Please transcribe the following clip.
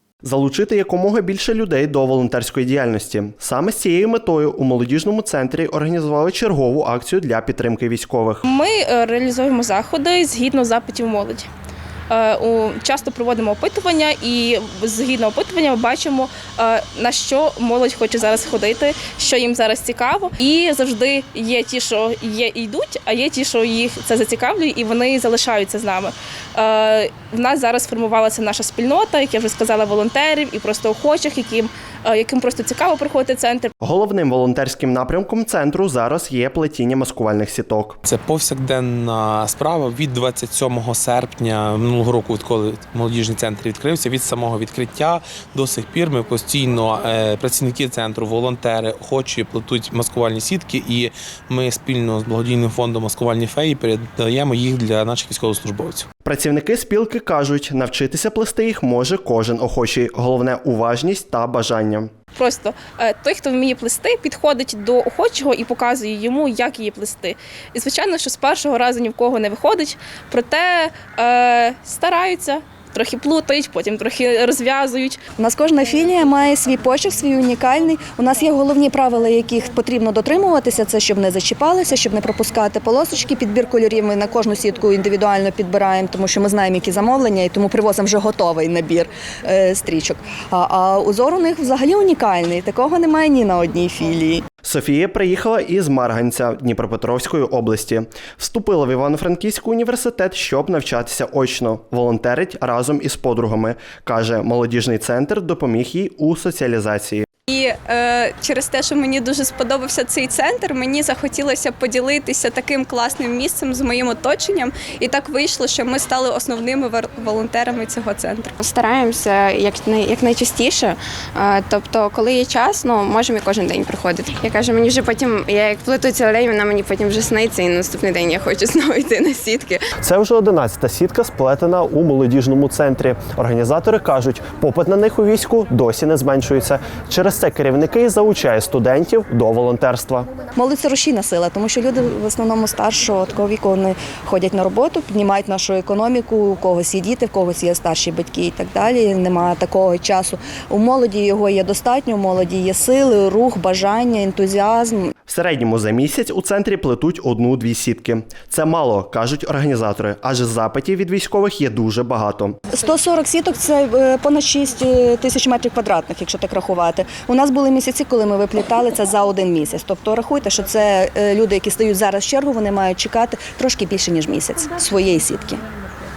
Залучити якомога більше людей до волонтерської діяльності. Саме з цією метою у молодіжному центрі організували чергову акцію для підтримки військових. Ми е, реалізуємо заходи згідно запитів молоді. Е, Часто проводимо опитування, і згідно опитування ми бачимо, е, на що молодь хоче зараз ходити, що їм зараз цікаво. І завжди є ті, що є і йдуть, а є ті, що їх це зацікавлює, і вони залишаються з нами. Е, В нас зараз формувалася наша спільнота, як я вже сказала, волонтерів і просто охочих, яким, яким просто цікаво приходити в центр. Головним волонтерським напрямком центру зараз є плетіння маскувальних сіток. Це повсякденна справа від 27 серпня минулого року, відколи молодіжний центр відкрився. Від самого відкриття до сих пір ми постійно е, працівники центру, волонтери, охочі плетуть маскувальні сітки, і ми спільно з благодійним фондом маскувальні феї передаємо їх для наших військовослужбовців. Працівники спілки кажуть, навчитися плести їх може кожен охочий. Головне уважність та бажання. Просто е, той, хто вміє плести, підходить до охочого і показує йому, як її плести. І звичайно, що з першого разу ні в кого не виходить, проте е, стараються. Трохи плутають, потім трохи розв'язують. У нас кожна філія має свій почерк, свій унікальний. У нас є головні правила, яких потрібно дотримуватися. Це щоб не зачіпалися, щоб не пропускати полосочки. Підбір кольорів ми на кожну сітку індивідуально підбираємо, тому що ми знаємо, які замовлення, і тому привозимо вже готовий набір е, стрічок. А, а узор у них взагалі унікальний. Такого немає ні на одній філії. Софія приїхала із Марганця Дніпропетровської області. Вступила в Івано-Франківський університет, щоб навчатися очно. Волонтерить разом із подругами. каже, молодіжний центр допоміг їй у соціалізації. І е, через те, що мені дуже сподобався цей центр, мені захотілося поділитися таким класним місцем з моїм оточенням. І так вийшло, що ми стали основними волонтерами цього центру. Стараємося як най- як найчастіше. Е, Тобто, коли є час, ну можемо і кожен день приходити. Я кажу, мені вже потім, я як плету цілий день, вона мені потім вже сниться, і наступний день я хочу знову йти на сітки. Це вже 11-та сітка сплетена у молодіжному центрі. Організатори кажуть, попит на них у війську досі не зменшується. Через це керівники заучає студентів до волонтерства. Молодь рушійна сила, тому що люди в основному старшого такого віку вони ходять на роботу, піднімають нашу економіку. У когось є діти, в когось є старші батьки і так далі. Немає такого часу. У молоді його є достатньо. У молоді є сили, рух, бажання, ентузіазм. В середньому за місяць у центрі плетуть одну-дві сітки. Це мало, кажуть організатори, адже запитів від військових є дуже багато. 140 сіток це е, понад 6 тисяч метрів квадратних, якщо так рахувати. У нас були місяці, коли ми виплітали це за один місяць. Тобто рахуйте, що це е, люди, які стають зараз в чергу, вони мають чекати трошки більше ніж місяць своєї сітки.